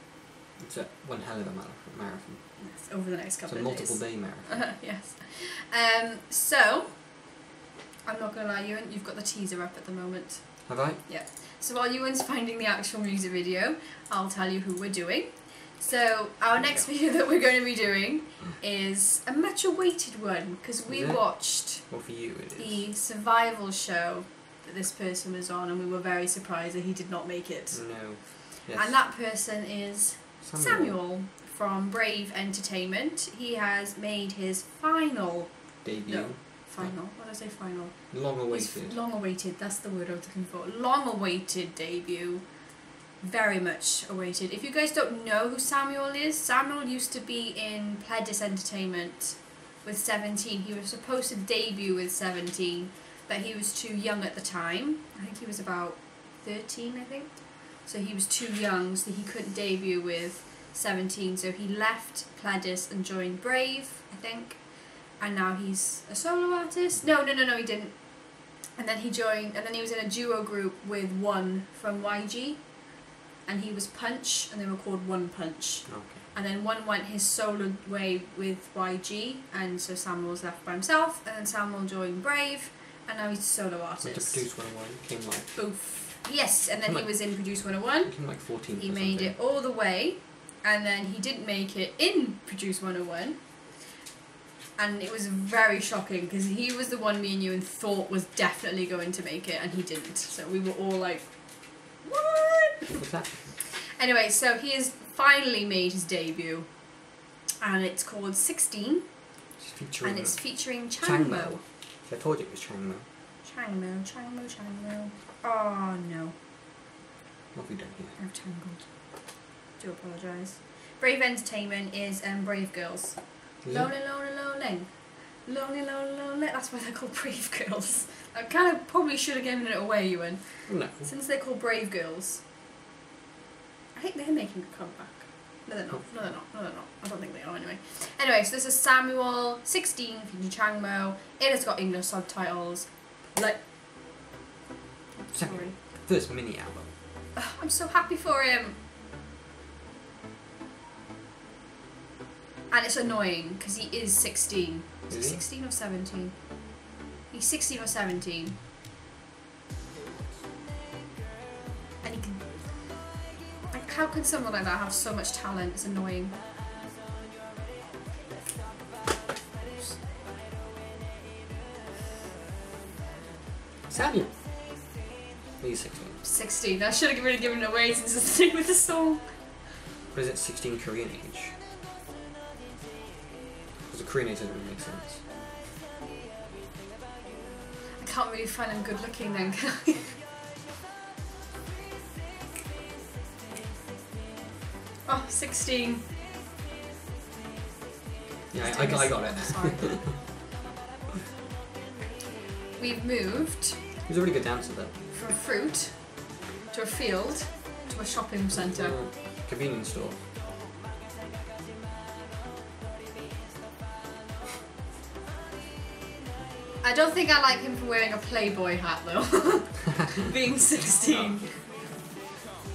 It's a one hell of a mar- marathon. Yes, over the next couple It's a of multiple days. day marathon. yes. Um, so, I'm not gonna lie, Iwan, you've got the teaser up at the moment. Have I? Yeah. So while Iwan's finding the actual music video, I'll tell you who we're doing. So our next video that we're going to be doing is a much awaited one because we watched Well, for you it is. the survival show that this person was on and we were very surprised that he did not make it. No. Yes. And that person is Samuel from Brave Entertainment. He has made his final, Debut. No. final, what did I say final? Long His awaited. long awaited, that's the word I was looking for. Long awaited debut. Very much awaited. If you guys don't know who Samuel is, Samuel used to be in Pledis Entertainment with 17. He was supposed to debut with 17, but he was too young at the time. I think he was about 13, I think. So he was too young, so he couldn't debut with 17. So he left Pledis and joined Brave, I think. And now he's a solo artist. No, no, no, no, he didn't. And then he joined, and then he was in a duo group with One from YG. And he was Punch, and they were called One Punch. Okay. And then One went his solo way with YG, and so Samuel was left by himself. And then Samuel joined Brave, and now he's a solo Went to artist. produce 101. Came like Boof. Yes, and then he Like- was in Produce 101. came like 14. He made it all the way, and then he didn't make it in Produce 101. And it was very shocking because he was the one me and you and thought was definitely going to make it, and he didn't. So we were all like, what? What's that? Anyway, so he has finally made his debut, and it's called 16, featuring. and it's featuring Changmo. Changmo. I told you it was Changmo. Changmo, Changmo, Changmo. Oh no. What have we done here? I've tangled. Do apologise. Brave Entertainment is um, Brave Girls. Lonely, lonely, lonely. Lonely, lonely, lonely. That's why they're called Brave Girls. I kind of probably should have given it away, Iwan. No. Since they're called Brave Girls, think they're making a comeback. No, they're not. Oh. No, they're not. No, they're not. I don't think they are anyway. Anyway, so this is Samuel 16 featuring Changmo. It has got English subtitles. Like, sorry. first mini album. Ugh, I'm so happy for him. And it's annoying because he is 16. Is Is he? 16 or 17? He's 16 or 17. How can someone like that have so much talent? It's annoying. Samuel. He's 16. 16. I should have really given it away since it's the name of the song. What is it? 16 Korean age? Because the Korean age doesn't really make sense. I can't really find him good looking then, can I? oh, 16. Yeah, I, I, got, I got it. Sorry. We've moved He's a really good dancer though. from fruit to a field to a shopping centre. Uh, convenience store. I don't think I like him for wearing a Playboy hat though. Being 16.